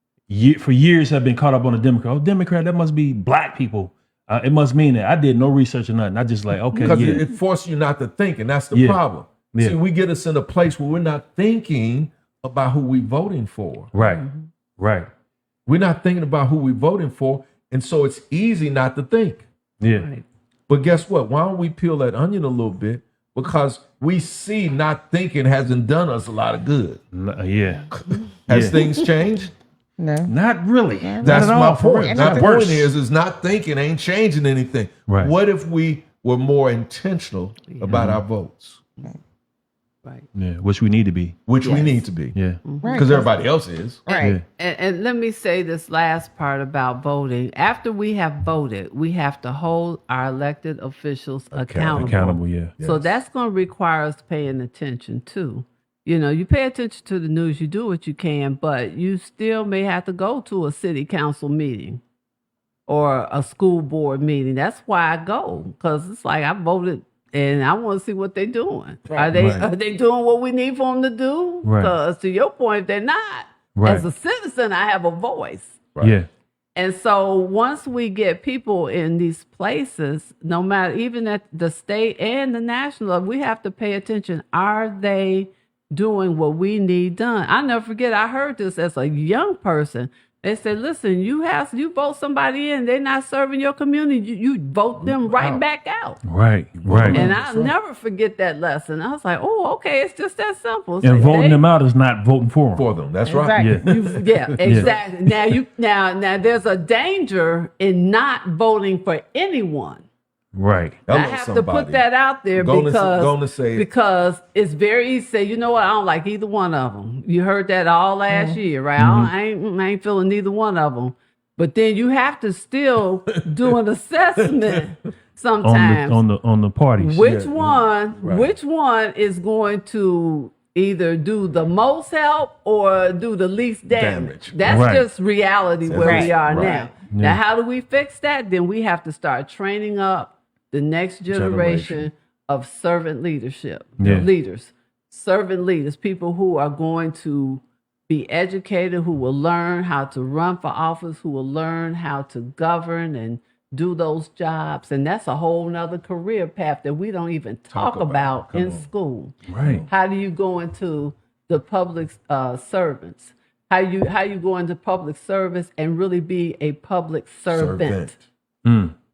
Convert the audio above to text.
ye- for years have been caught up on the Democrat. Oh, Democrat, that must be black people. Uh, it must mean that I did no research or nothing. I just like okay, Because yeah, it, it forces you not to think, and that's the Yeah. problem. Yeah. See, we get us in a place where we're not thinking about who we voting for. right, right, We're not thinking about who we're voting for, and so it's easy not to think. yeah, But guess what? Why don't we peel that onion a little bit? Because we see not thinking hasn't done us a lot of good. L- uh, yeah. Has Yeah. things changed? No. Not really. That's Not at my all, for real. point. It's My not point worse. is, is not thinking ain't changing anything. Right. What if we were more intentional about our votes, Right. yeah, which we need to be. which we need to be, Yeah, Right. because everybody else is. Right. yeah, And, and let me say this last part about voting. After we have voted, we have to hold our elected officials accountable. accountable. Yeah, So Yes. that's going to require us paying attention too. You know, you pay attention to the news, you do what you can, but you still may have to go to a city council meeting or a school board meeting. That's why I go because it's like I voted and I want to see what they're doing. Are they Right. are they doing what we need for them to do? Right. Because to your point, if they're not, Right. as a citizen, I have a voice. Right. yeah, And so once we get people in these places, no matter even at the state and the national level, we have to pay attention. Are they doing what we need done? I never forget I heard this as a young person. They said, listen, you have you vote somebody in, they're not serving your community. You, you vote them right Out. back out. right, right. And And, I'll never forget that lesson. I was like, oh, okay, it's just that simple. It's like voting they- them out is not voting for them. For them, that's right. Exactly. Yeah. you yeah, exactly. Now you now now there's a danger in not voting for anyone. Right. Hello, I have to somebody. put that out there Go on and s- because go on and say it. because it's very easy. to Say, you know what? I don't like either one of them. You heard that all last Mm-hmm. year, right? I, don't, I ain't I ain't feeling neither one of them. But then you have to still do an assessment sometimes. on the on the on the parties. Yeah, which yeah. one Right. which one is going to either do the most help or do the least damage, Damage. that's Right. just reality where Right. we are Right. now now how do we fix that then we have to start training up the next generation, Generation. of servant leadership Yeah. leaders servant leaders people who are going to be educated, who will learn how to run for office, who will learn how to govern and do those jobs. And that's a whole nother career path that we don't even talk, Talk about about, it. Come in on. school. Right. How do you go into the public uh, servants? How you how you go into public service and really be a public servant Servant. Mm.